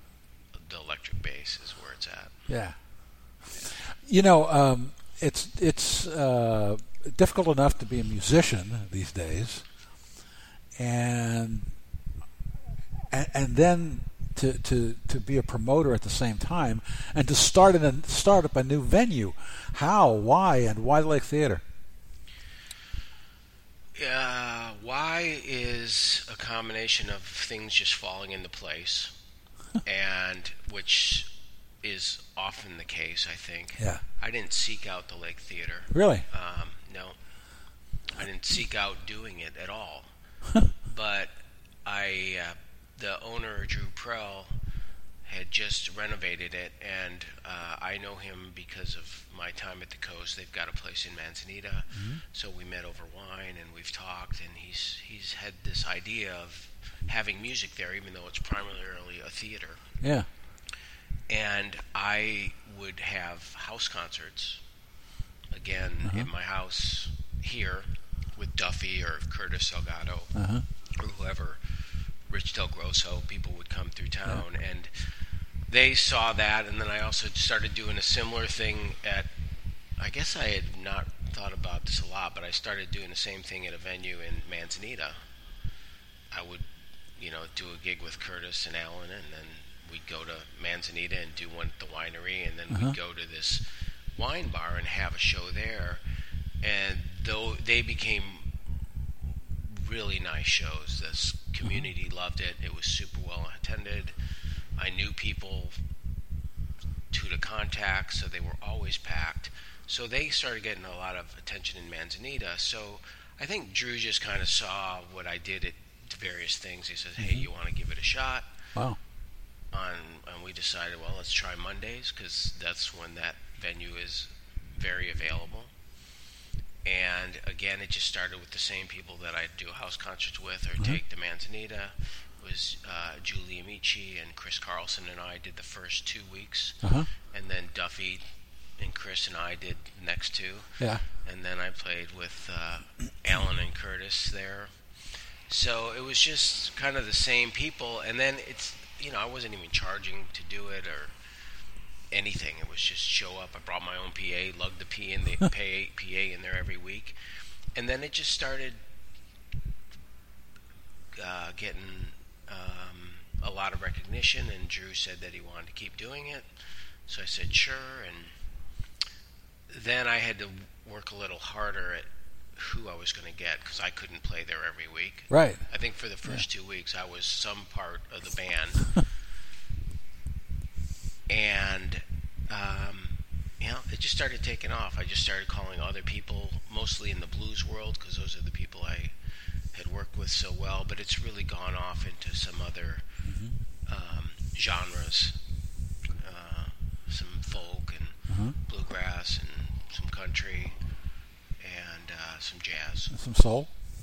the electric bass is where it's at. Yeah. You know, um, it's it's uh, difficult enough to be a musician these days, and and, and then to, to to be a promoter at the same time, and to start in a start up a new venue. How? Why? And why Lake Theater? Uh, why is a combination of things just falling into place, and which is often the case, I think. Yeah. I didn't seek out the Lake Theater. Really? Um, no, I didn't seek out doing it at all. but I, uh, the owner Drew Prell, had just renovated it, and uh, I know him because of my time at the coast. They've got a place in Manzanita, so we met over wine and we've talked. And he's he's had this idea of having music there, even though it's primarily a theater Yeah. and I would have house concerts again in my house here with Duffy or Curtis Salgado Uh-huh. or whoever, Rich Del Grosso. People would come through town and they saw that, and then I also started doing a similar thing at. I guess I had not thought about this a lot, but I started doing the same thing at a venue in Manzanita. I would, you know, do a gig with Curtis and Alan, and then we'd go to Manzanita and do one at the winery, and then we'd go to this wine bar and have a show there. And though they became really nice shows, this community loved it. It was super well attended. I knew people to to contact, so they were always packed. So they started getting a lot of attention in Manzanita. So I think Drew just kind of saw what I did at various things. He says, "Hey, you want to give it a shot?" Wow. On and we decided, well, let's try Mondays because that's when that venue is very available. And again, it just started with the same people that I do house concerts with or take to Manzanita. It was uh, Julie Amici and Chris Carlson and I did the first two weeks Uh huh. and then Duffy and Chris and I did next two, Yeah. and then I played with uh, Alan and Curtis there. So it was just kind of the same people, and then it's you know I wasn't even charging to do it or anything. It was just show up. I brought my own PA, lugged the PA in the pay, PA in there every week, and then it just started uh, getting um, a lot of recognition. And Drew said that he wanted to keep doing it, so I said sure. And then I had to work a little harder at who I was going to get because I couldn't play there every week. Right. I think for the first two weeks I was some part of the band, and um, you know it just started taking off. I just started calling other people, mostly in the blues world, because those are the people I had worked with so well. But it's really gone off into some other um, genres, uh, some folk and bluegrass and some country and uh, some jazz. Some soul.